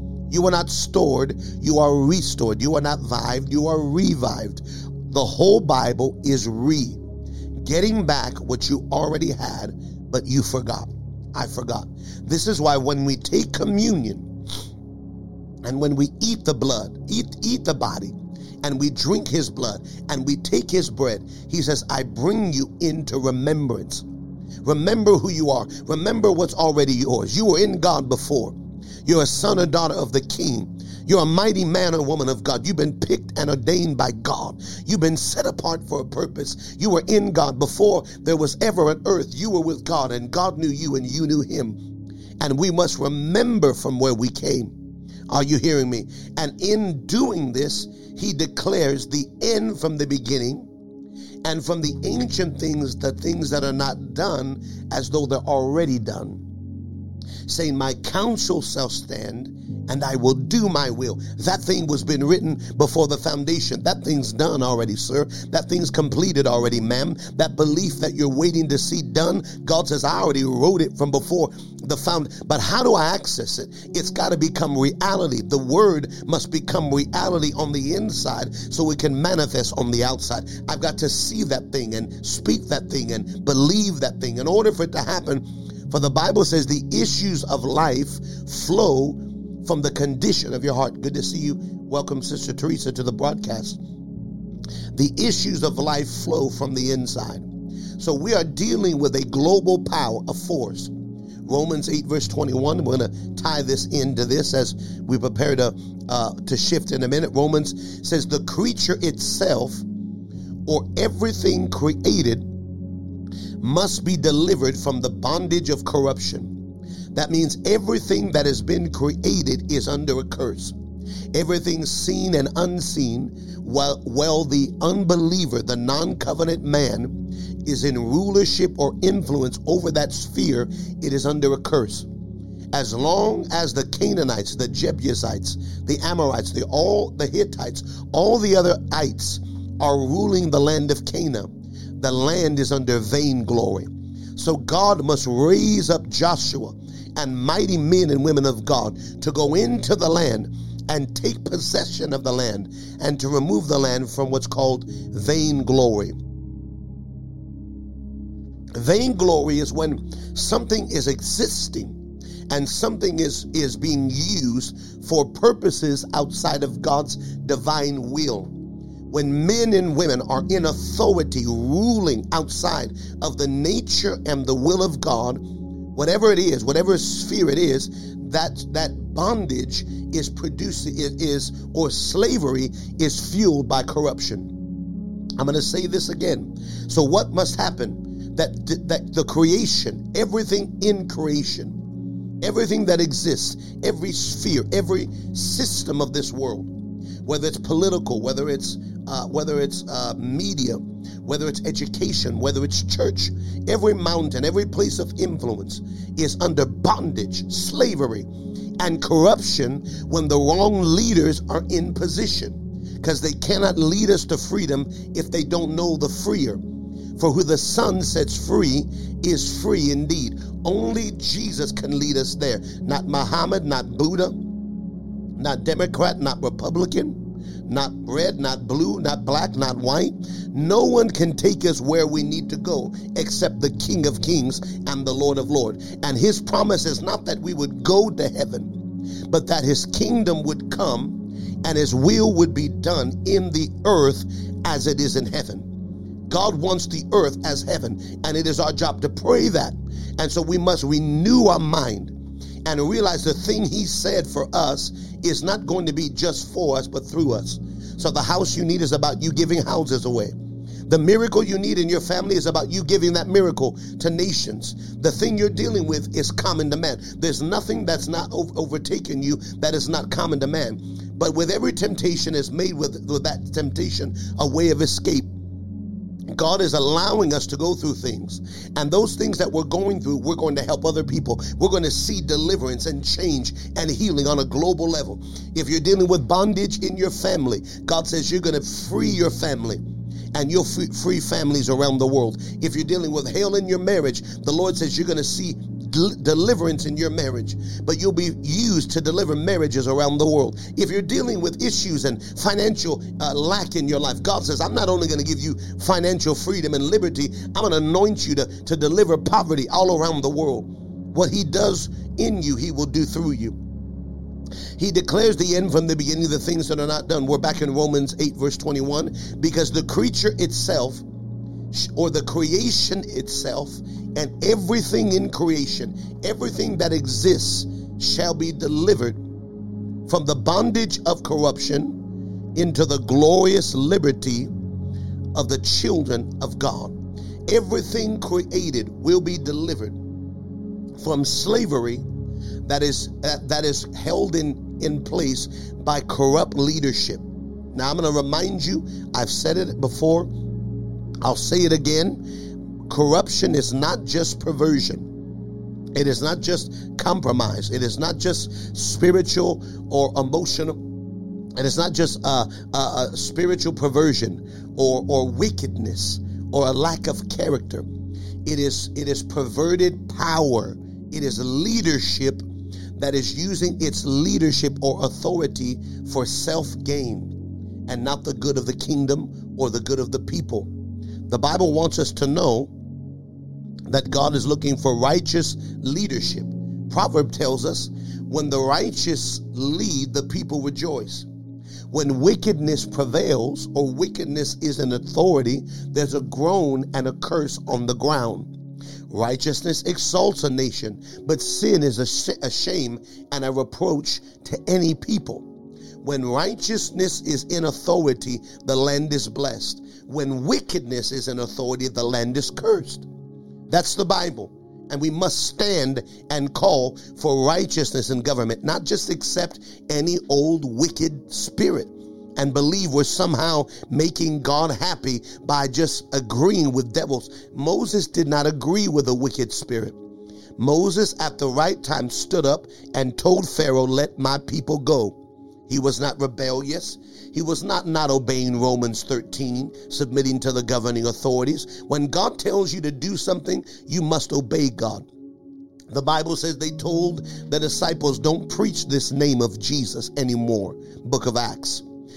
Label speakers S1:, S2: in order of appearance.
S1: You are not stored, you are restored. You are not vived, you are revived. The whole Bible is re getting back what you already had, but you forgot. I forgot. This is why when we take communion and when we eat the blood, eat, eat the body, and we drink his blood and we take his bread, he says, I bring you into remembrance. Remember who you are. Remember what's already yours. You were in God before. You're a son or daughter of the king. You're a mighty man or woman of God. You've been picked and ordained by God. You've been set apart for a purpose. You were in God before there was ever an earth. You were with God and God knew you and you knew him. And we must remember from where we came. Are you hearing me? And in doing this, he declares the end from the beginning and from the ancient things, the things that are not done as though they're already done. Saying, My counsel shall stand and I will do my will. That thing was been written before the foundation. That thing's done already, sir. That thing's completed already, ma'am. That belief that you're waiting to see done, God says, I already wrote it from before the found. But how do I access it? It's got to become reality. The word must become reality on the inside so it can manifest on the outside. I've got to see that thing and speak that thing and believe that thing. In order for it to happen, for the Bible says the issues of life flow from the condition of your heart. Good to see you. Welcome, Sister Teresa, to the broadcast. The issues of life flow from the inside. So we are dealing with a global power, a force. Romans 8, verse 21. We're going to tie this into this as we prepare to, uh, to shift in a minute. Romans says, The creature itself, or everything created, must be delivered from the bondage of corruption that means everything that has been created is under a curse. Everything seen and unseen, while, while the unbeliever, the non covenant man, is in rulership or influence over that sphere, it is under a curse. As long as the Canaanites, the Jebusites, the Amorites, the all the Hittites, all the other ites are ruling the land of Canaan, the land is under vain glory. So God must raise up Joshua and mighty men and women of God to go into the land and take possession of the land and to remove the land from what's called vainglory. Vainglory is when something is existing and something is, is being used for purposes outside of God's divine will. When men and women are in authority, ruling outside of the nature and the will of God, whatever it is, whatever sphere it is, that that bondage is producing is or slavery is fueled by corruption. I'm going to say this again. So what must happen that that the creation, everything in creation, everything that exists, every sphere, every system of this world, whether it's political, whether it's uh, whether it's uh, media, whether it's education, whether it's church, every mountain, every place of influence is under bondage, slavery, and corruption when the wrong leaders are in position. Because they cannot lead us to freedom if they don't know the freer. For who the Son sets free is free indeed. Only Jesus can lead us there. Not Muhammad, not Buddha, not Democrat, not Republican not red, not blue, not black, not white. No one can take us where we need to go except the King of Kings and the Lord of Lords. And his promise is not that we would go to heaven, but that his kingdom would come and his will would be done in the earth as it is in heaven. God wants the earth as heaven, and it is our job to pray that. And so we must renew our mind and realize the thing he said for us is not going to be just for us, but through us. So the house you need is about you giving houses away. The miracle you need in your family is about you giving that miracle to nations. The thing you're dealing with is common to man. There's nothing that's not overtaken you that is not common to man. But with every temptation is made with, with that temptation a way of escape. God is allowing us to go through things. And those things that we're going through, we're going to help other people. We're going to see deliverance and change and healing on a global level. If you're dealing with bondage in your family, God says you're going to free your family and you'll free, families around the world. If you're dealing with hell in your marriage, the Lord says you're going to see deliverance in your marriage, but you'll be used to deliver marriages around the world. If you're dealing with issues and financial uh, lack in your life, God says, I'm not only going to give you financial freedom and liberty, I'm going to anoint you to, to deliver poverty all around the world. What He does in you, He will do through you. He declares the end from the beginning, the things that are not done. We're back in Romans 8, verse 21, because the creature itself or the creation itself and everything in creation, everything that exists shall be delivered from the bondage of corruption into the glorious liberty of the children of God. Everything created will be delivered from slavery that is uh, that is held in in place by corrupt leadership. Now I'm going to remind you, I've said it before, I'll say it again. Corruption is not just perversion. It is not just compromise. It is not just spiritual or emotional. And It is not just a, a, a spiritual perversion or, or wickedness or a lack of character. It is it is perverted power. It is leadership that is using its leadership or authority for self gain and not the good of the kingdom or the good of the people. The Bible wants us to know that God is looking for righteous leadership. Proverb tells us when the righteous lead, the people rejoice. When wickedness prevails or wickedness is an authority, there's a groan and a curse on the ground. Righteousness exalts a nation, but sin is a, sh- a shame and a reproach to any people. When righteousness is in authority, the land is blessed. When wickedness is in authority, the land is cursed. That's the Bible. And we must stand and call for righteousness in government, not just accept any old wicked spirit and believe we're somehow making God happy by just agreeing with devils. Moses did not agree with a wicked spirit. Moses, at the right time, stood up and told Pharaoh, Let my people go. He was not rebellious. He was not not obeying Romans 13, submitting to the governing authorities. When God tells you to do something, you must obey God. The Bible says they told the disciples, Don't preach this name of Jesus anymore. Book of Acts